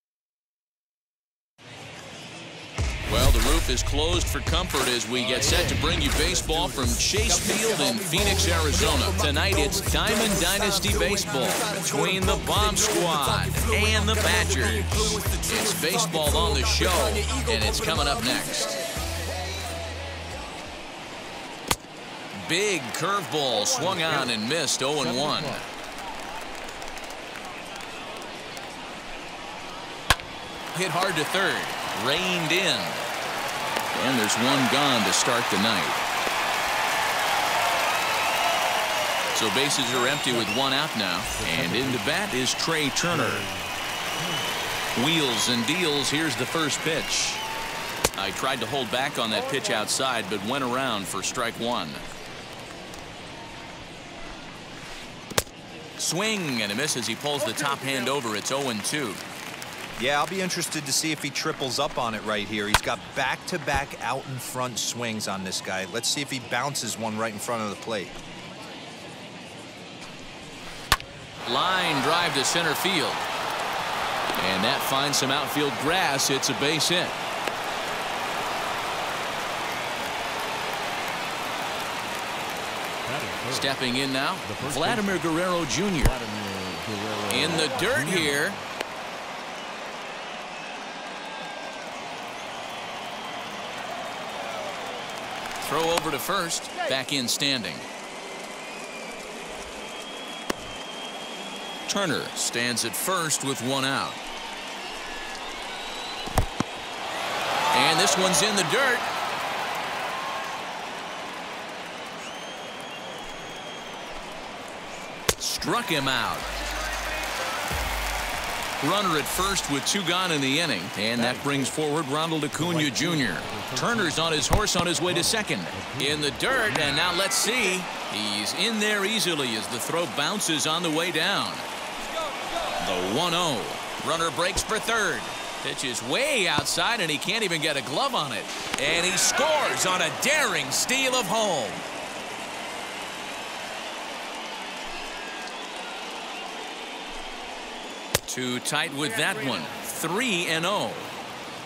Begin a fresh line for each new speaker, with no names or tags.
is
closed for comfort as we get set to bring you baseball from Chase Field in Phoenix, Arizona. Tonight, it's Diamond Dynasty Baseball between the Bomb Squad and the Badgers. It's baseball on the show, and it's coming up next. Big curveball swung on and missed 0-1. Hit hard to third. Reined in. And there's one gone to start the night. So bases are empty with one out now. And in the bat is Trea Turner. Wheels and deals. Here's the first pitch. I tried to hold back on that pitch outside, but went around for strike one. Swing and a miss as he pulls the top hand over. It's 0-2.
Yeah, I'll be interested to see if he triples up on it right here. He's got back-to-back out in front swings on this guy. Let's see if he bounces one right in front of the plate.
Line drive to center field. And that finds some outfield grass. It's a base hit. Stepping in now, Vladimir Guerrero Jr.
Vladimir Guerrero.
In the dirt here. Throw over to first. Back in standing. Turner stands at first with one out. And this one's in the dirt. Struck him out. Runner at first with two gone in the inning. And that brings forward Ronald Acuna Jr. Turner's on his horse on his way to second. In the dirt, and now let's see. He's in there easily as the throw bounces on the way down. The 1-0. Runner breaks for third. Pitch is way outside, and he can't even get a glove on it. And he scores on a daring steal of home. Too tight with that one. 3 and oh. 0.